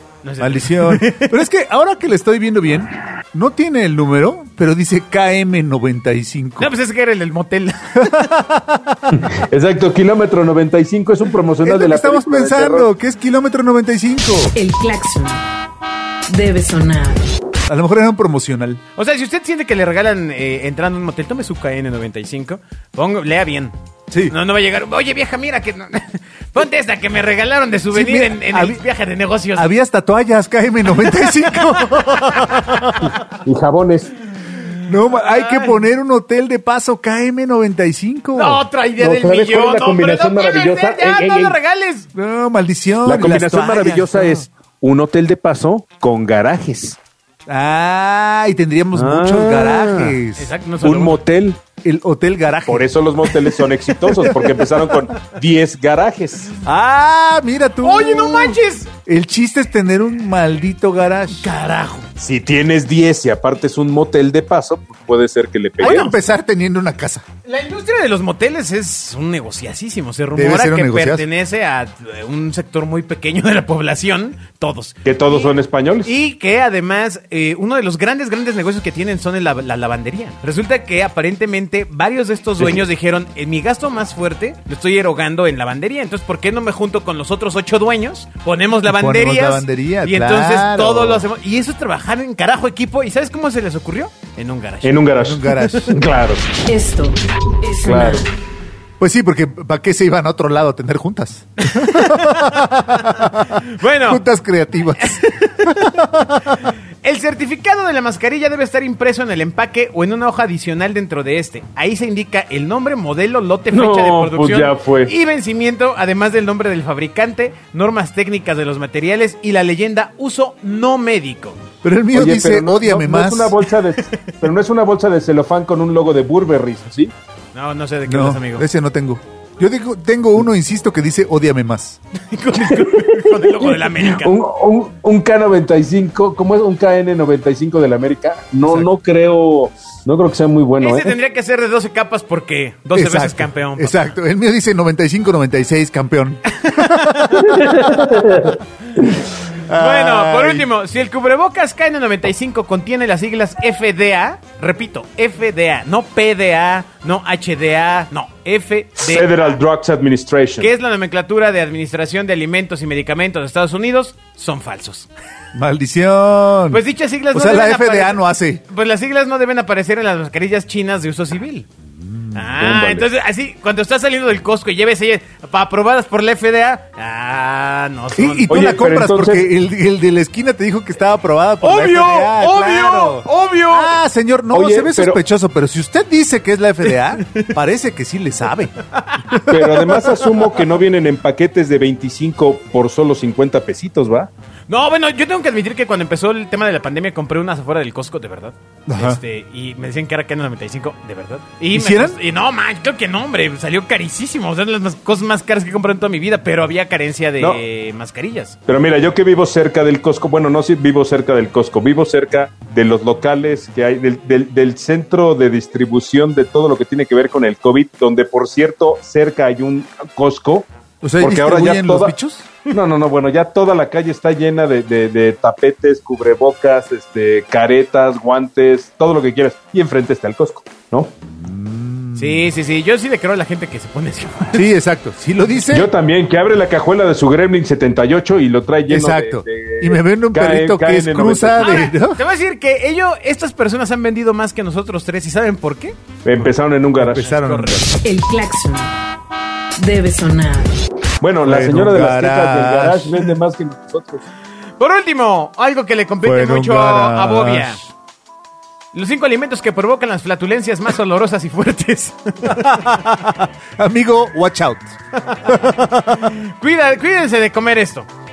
No es de- Maldición. pero es que ahora que le estoy viendo bien, no tiene el número, pero dice KM95. No, pues es que era el del motel. Exacto, kilómetro 95 es un es promocional lo de que la estamos película de pensando, terror. que es kilómetro 95. El claxon debe sonar. A lo mejor era un promocional. O sea, si usted siente que le regalan eh, entrando a un motel, tome su KN95, ponga, lea bien. Sí. No, no va a llegar. Oye, vieja, mira que. no- Ponte esta que me regalaron de souvenir mira, en, en el habí- viaje de negocios. Había hasta toallas KM95. Y jabones. no, ma- hay que Ay. poner un hotel de paso KM95. No, otra idea No, del ¿sabes cuál es la millón. hombre, combinación no puedes maravillosa? hacer, ya, Ey, no ey, lo ey. regales. No, maldición. La y las combinación toallas, maravillosa no. es un hotel de paso con garajes. Ah, y tendríamos Ah. muchos garajes. Exacto, no solo Un uno. motel. El hotel garaje. Por eso los moteles son exitosos, porque empezaron con 10 garajes. Ah, mira tú. Oye, no manches. El chiste es tener un maldito garage. Carajo. Si tienes 10 y aparte es un motel de paso, pues puede ser que le Voy a peguemos. empezar teniendo una casa. La industria de los moteles es un negociasísimo. Se Debe rumora ser un que negociazo. pertenece a eh, un sector muy pequeño de la población, todos. Que todos son españoles. Y que además eh, uno de los grandes, grandes negocios que tienen son el la, la lavandería. Resulta que aparentemente varios de estos dueños dijeron, "Eh, mi gasto más fuerte lo estoy erogando en lavandería, entonces ¿por qué no me junto con los otros ocho dueños? Ponemos lavanderías. lavandería, y entonces claro. todo lo hacemos. Y eso es trabajar en carajo equipo. ¿Y sabes cómo se les ocurrió? En un garage. En un garage. En un garage. claro. Esto es sonar. Claro. Pues sí, porque ¿para qué se iban a otro lado a tener juntas? Bueno, Juntas creativas. El certificado de la mascarilla debe estar impreso en el empaque o en una hoja adicional dentro de este. Ahí se indica el nombre, modelo, lote, fecha No, de pues producción ya fue. y vencimiento, además del nombre del fabricante, normas técnicas de los materiales y la leyenda uso no médico. Pero el mío Oye, dice, pero no- odiame no- no más. es una bolsa de, pero no es una bolsa de celofán con un logo de Burberry, ¿sí? No, no sé de qué no, hablas, amigo. ese no tengo. Yo digo, tengo uno, insisto, que dice, odiame más. con, el, con el logo de la América. Un, un- un K95, ¿cómo es un KN95 de la América? No, no creo, no creo que sea muy bueno, Ese ¿eh? tendría que ser de 12 capas porque 12 veces Exacto, campeón. papá. Exacto. El mío dice 95-96, campeón. Bueno, por Ay. último, si el cubrebocas KN95 contiene las siglas FDA, repito, FDA, no PDA, no HDA, no, FDA, Federal Drugs Administration. que es la nomenclatura de Administración de Alimentos y Medicamentos de Estados Unidos, son falsos. Maldición. Pues dichas siglas O sea, la deben FDA aparecer- no hace. Pues las siglas no deben aparecer en las mascarillas chinas de uso civil. Ah, Tómbale. entonces así, cuando estás saliendo del Costco y lleves ellas aprobadas por la FDA, ah, no son. Y, y tú Oye, la pero compras entonces- porque el, el de la esquina te dijo que estaba aprobada por Obvio, la FDA. obvio, claro. obvio. Ah, señor, no, Oye, se ve pero- sospechoso, pero si usted dice que es la FDA, parece que sí le sabe. Pero además asumo que no vienen en paquetes de 25 por solo 50 pesitos, ¿va? No, bueno, yo tengo que admitir que cuando empezó el tema de la pandemia compré unas afuera del Costco, de verdad. Ajá. Este, y me decían que era KN95, de verdad. Y me ¿Hicieron? cost- y no, man, creo que no, hombre. Salió carísimo. O sea, las más- cosas más caras que he comprado en toda mi vida, pero había carencia de No. mascarillas. Pero mira, yo que vivo cerca del Costco, bueno, no sí, vivo cerca del Costco, vivo cerca de los locales que hay, del, del- del centro de distribución de todo lo que tiene que ver con el COVID, donde por cierto, cerca hay un Costco. O sea, ¿y distribuyen los bichos? No, no, no, bueno, ya toda la calle está llena de, de- de tapetes, cubrebocas, este, caretas, guantes, todo lo que quieras. Y enfrente está el Costco, ¿no? Sí, sí, sí. Yo sí le creo a la gente que se pone así. Sí, exacto. Si lo dice, Yo también, que abre la cajuela de su Gremlin 78 y lo trae lleno exacto. de, de- y me vende un K- perrito que es KN95. cruza Ahora, de... ¿no? Te voy a decir que ello, estas personas han vendido más que nosotros tres. ¿Y saben por qué? Empezaron en un garage. Empezaron. El claxon debe sonar. Bueno, la Bueno, señora de las garage. quejas del garage vende más que nosotros. Por último, algo que le compete Bueno, mucho garage. a Bobia. Los cinco alimentos que provocan las flatulencias más olorosas y fuertes. Amigo, watch out. Cuida- cuídense de comer esto.